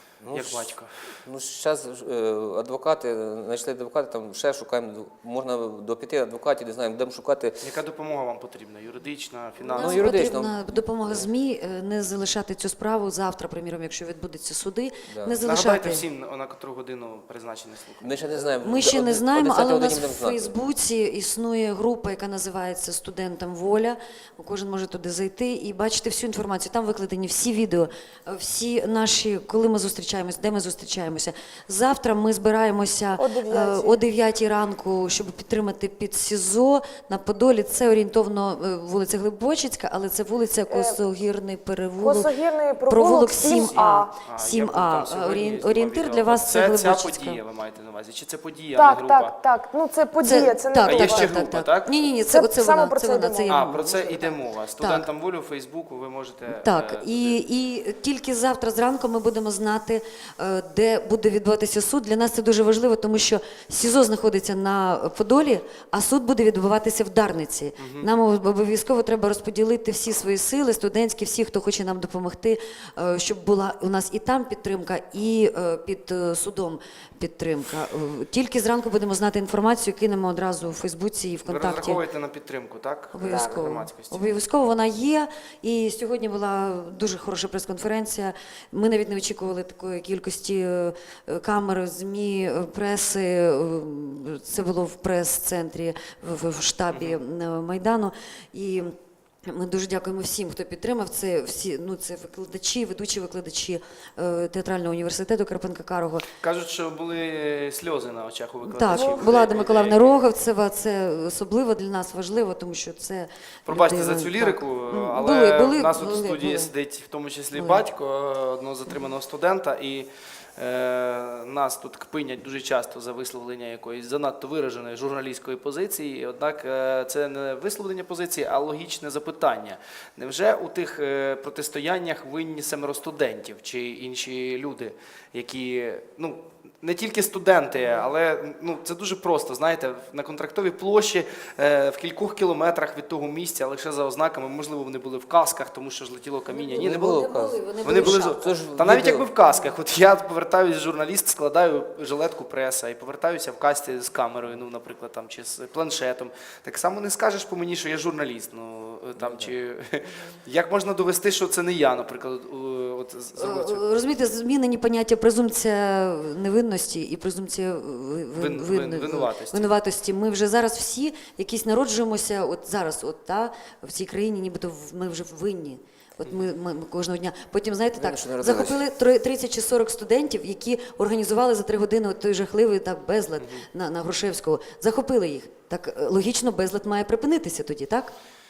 Як батько? Ну, зараз адвокати, знайшли адвокати, там ще шукаємо, можна до п'яти адвокатів, не знаємо, будемо шукати. Яка допомога вам потрібна? Юридична, фінансова? Ну, юридично. потрібна допомога ЗМІ е, не залишати цю справу завтра, приміром, якщо відбудуться суди, Да. не Нагадайте залишати. всім, на котру годину призначений слухання. Ми ще не знаємо. Ми ще не знаємо, але у нас в. Фейсбуці існує група, яка називається Студентам Воля. Кожен може туди зайти і бачити всю інформацію. Там викладені всі відео, е, всі наші, коли ми зустрічаємося, де ми зустрічаємося. Завтра ми збираємося О 9. е, о 9 ранку, щоб підтримати під СІЗО на Подолі. Це орієнтовно е, вулиця Глибочицька, але це вулиця Косогірний перевулок. Косогірний провулок 7А. 7А. А, я 7А. був там сьогодні, Орієн- знімав Орієнтир для вас це це ця подія, ви маєте на увазі? Чи це подія, а не Так, група? так, так. Ну це подія, це, не так, А є група. ще так, група, так, так? Ні, ні, ні, це, Це оце вона, це це вона, це є А, про це йде мова. Студентам волі у Фейсбуку ви можете... Так, е, і, і тільки завтра зранку ми будемо знати, е, де буде відбуватися суд. Для нас це дуже важливо, тому що СІЗО знаходиться на Подолі, а суд буде відбуватися в Дарниці. Нам обов'язково треба розподілити всі свої сили, студентські, всі, хто хоче нам допомогти, е, щоб була у нас і там підтримка, і е, під судом підтримка. Тільки зранку будемо знати інформацію, кинемо одразу у Фейсбуці і Ви ВКонтакті. розраховуєте на підтримку, так? Обов'язково. Обов'язково вона є. І сьогодні була дуже хороша прес-конференція. Ми навіть не очікували такої кількості е, камер, ЗМІ, е, преси. Е, Це було в прес-центрі в, штабі Майдану. І ми дуже дякуємо всім, хто підтримав це. Всі ну це викладачі, ведучі викладачі е, театрального університету Карпенка Карого. Кажуть, що були сльози на очах у викладачів. Так, Влада Миколаївна Роговцева, це особливо для нас важливо, тому що це Пробачте людина- за цю лірику, Ну, але були, були, в нас були, студії були. сидить в тому числі Були. батько е, одного затриманого студента, і е, нас тут кпинять дуже часто за висловлення якоїсь занадто вираженої журналістської позиції. Однак е, це не висловлення позиції, а логічне запитання. Невже у тих е, протистояннях винні семеро студентів чи інші люди, які ну. Не тільки студенти, але ну це дуже просто. Знаєте, на контрактовій площі е, в кількох кілометрах від того місця, лише за ознаками, можливо, вони були в касках, тому що ж летіло каміння. Ні, не було. в казі. Вони були в ж та навіть якби в касках. От я повертаюсь журналіст, складаю жилетку преса і повертаюся в касті з камерою, ну, наприклад, там чи з планшетом. Так само не скажеш по мені, що я журналіст. Ну там чи як можна довести, що це не я, наприклад, у- от зробив цю- Е, Розумієте, змінені поняття презумпція невинності і презумпція ви- Вин- вин- вин- винуватості. винуватості. Ми вже зараз всі якісь народжуємося, от зараз, от та в цій країні, нібито ми вже винні. От ми, ми, кожного дня. Потім, знаєте, Винні, так що захопили тро- 30 чи 40 студентів, які організували за три години от той жахливий так безлад на, на Грушевського. Захопили їх. Так е, логічно, безлад має припинитися тоді, так?